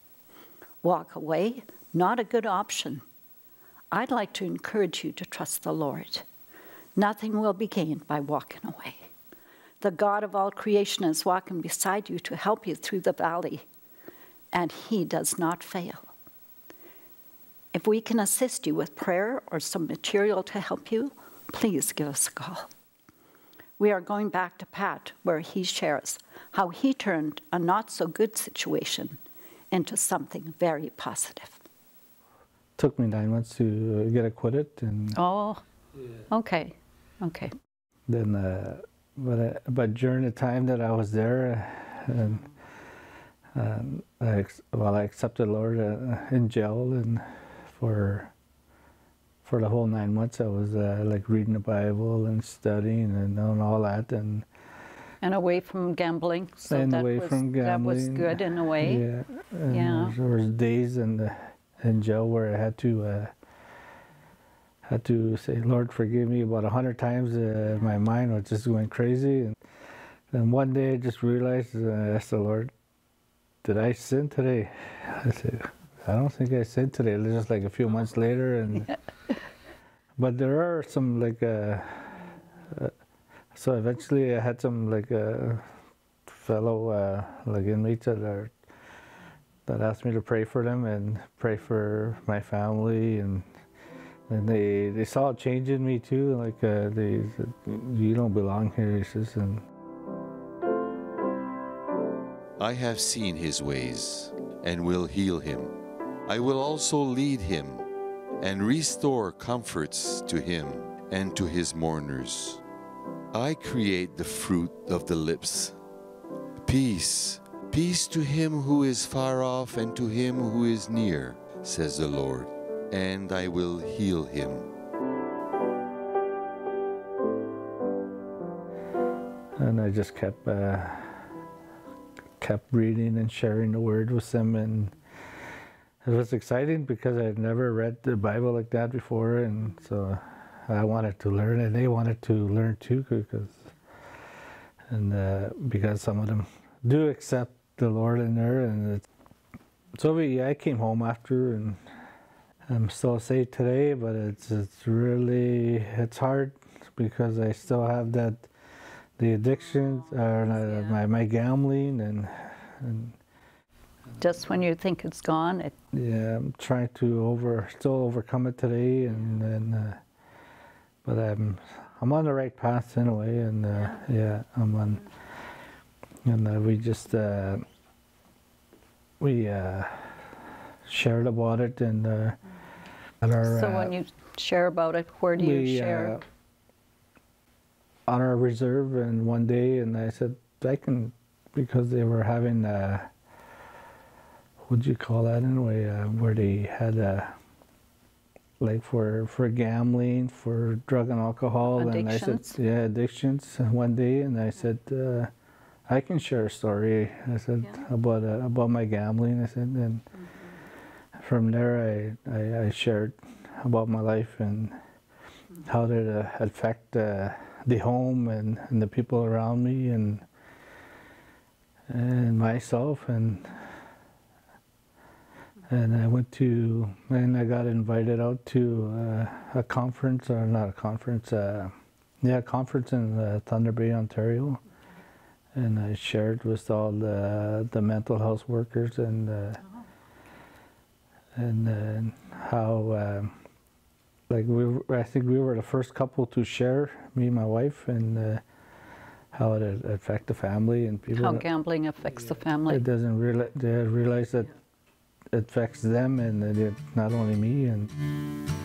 Walk away, not a good option. I'd like to encourage you to trust the Lord. Nothing will be gained by walking away. The God of all creation is walking beside you to help you through the valley, and He does not fail. If we can assist you with prayer or some material to help you, please give us a call. We are going back to Pat, where he shares how he turned a not so good situation into something very positive. Took me nine months to uh, get acquitted, and Oh, okay, okay. then uh, but I, but during the time that I was there, uh, and, and I ex- well I accepted the Lord uh, in jail and for for the whole nine months I was uh, like reading the Bible and studying and doing all that and And away from gambling, so and that away was from that was good in a way. Yeah, and Yeah. There was days in the, in jail where I had to uh, had to say, "Lord, forgive me." About a hundred times, uh, my mind was just going crazy, and then one day I just realized, uh, I asked the Lord, "Did I sin today?" I said, "I don't think I sinned today." It was just like a few months later, and but there are some like. Uh, uh, so eventually, I had some like uh, fellow uh, like inmates that are that asked me to pray for them and pray for my family and and they they saw a change in me too like uh, they said you don't belong here he and I have seen his ways and will heal him. I will also lead him and restore comforts to him and to his mourners. I create the fruit of the lips. Peace, peace to him who is far off and to him who is near, says the Lord, and I will heal him. and I just kept uh, kept reading and sharing the word with them and it was exciting because I'd never read the Bible like that before and so I wanted to learn and they wanted to learn too because and uh, because some of them do accept the Lord in there, and so we I came home after, and I'm still saved today, but it's it's really it's hard because I still have that the addiction, or uh, my my gambling, and and Just when you think it's gone, it, yeah, I'm trying to over still overcome it today, and then uh, but I'm I'm on the right path anyway, and uh, yeah, I'm on, and uh, we just uh, we uh, shared about it and uh, at our so when you share about it, where do you share? on our reserve and one day and I said I can because they were having uh what do you call that anyway uh, where they had uh like for for gambling for drug and alcohol and I Addictions? said yeah addictions one day and I said uh, I can share a story I said Yeah. about uh, about my gambling I said and from there I, I, I shared about my life and how did it affect uh, the home and, and the people around me and and myself and and I went to and I got invited out to uh, a conference or not a conference uh, yeah a conference in uh, Thunder Bay Ontario. And I shared with all the the mental health workers and uh, and then how um, like we were, I think we were the first couple to share me and my wife and uh, how it affect the family and people. How gambling affects the family. it doesn't realize they realize that it affects them and it, not only me and